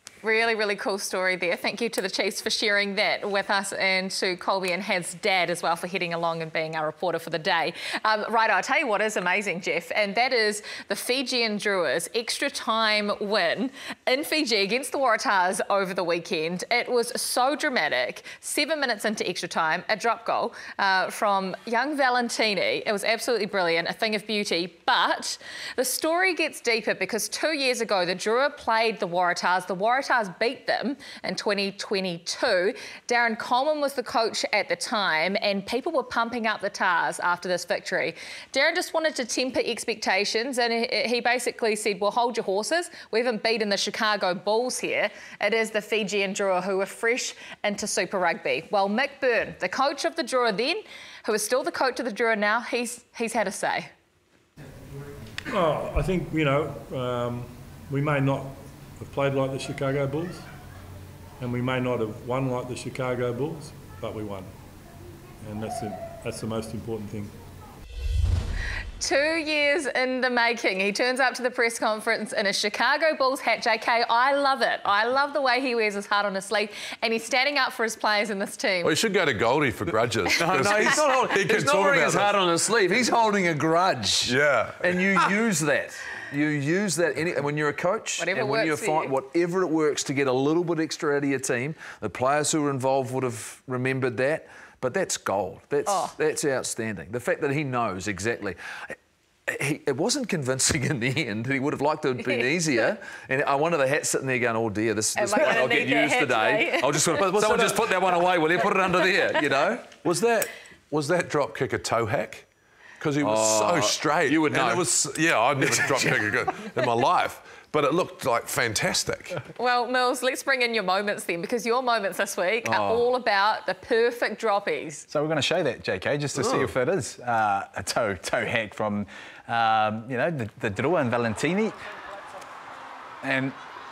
Really, really cool story there. Thank you to the Chiefs for sharing that with us and to Colby and his dad as well for heading along and being our reporter for the day. Um, right, I'll tell you what is amazing, Jeff, and that is the Fijian Drua extra time win in Fiji against the Waratahs over the weekend. It was so dramatic. Seven minutes into extra time, a drop goal uh, from young Valetini. It was absolutely brilliant, a thing of beauty. But the story gets deeper because two years ago, the Drua played the Waratahs. The Waratahs Beat them in 2022. Darren Coleman was the coach at the time, and people were pumping up the Tars after this victory. Darren just wanted to temper expectations, and he basically said, Well, hold your horses. We haven't beaten the Chicago Bulls here. It is the Fijian Drua who are fresh into Super Rugby. Well, Mick Byrne, the coach of the Drua then, who is still the coach of the Drua now, he's, he's had a say. Oh, I think, you know, um, we may not have played like the Chicago Bulls and we may not have won like the Chicago Bulls, but we won. And that's the, that's the most important thing. Two years in the making. He turns up to the press conference in a Chicago Bulls hat, JK. I love it. I love the way he wears his heart on his sleeve and he's standing up for his players in this team. Well, you should go to Goldie for grudges. No, no, he's not, holding, He he's not wearing his this. heart on his sleeve. He's holding a grudge. Yeah. And you use that. You use that any, and when you're a coach, Whatever and when you works for find you. whatever it works to get a little bit extra out of your team. The players who were involved would have remembered that, but that's gold. That's Oh. that's outstanding. The fact that he knows exactly. He, it wasn't convincing in the end. He would have liked to have been easier. And I wonder the hat sitting there going, "Oh dear, this, Am this I might gonna not get used hat today." today? I'll just put, someone just put that one away. Will you put it under there? You know. Was that was that drop kick a toe hack? Because he was Oh, so straight. you would and know. It was yeah, I've never dropped kicked a good in my life, but it looked like fantastic. Well, Mills, let's bring in your moments then, because your moments this week are Oh. all about the perfect droppies. So we're going to show that, JK, just to see Oh. if it is uh, a toe toe hack from, um, you know, the, the Drua and Valetini. And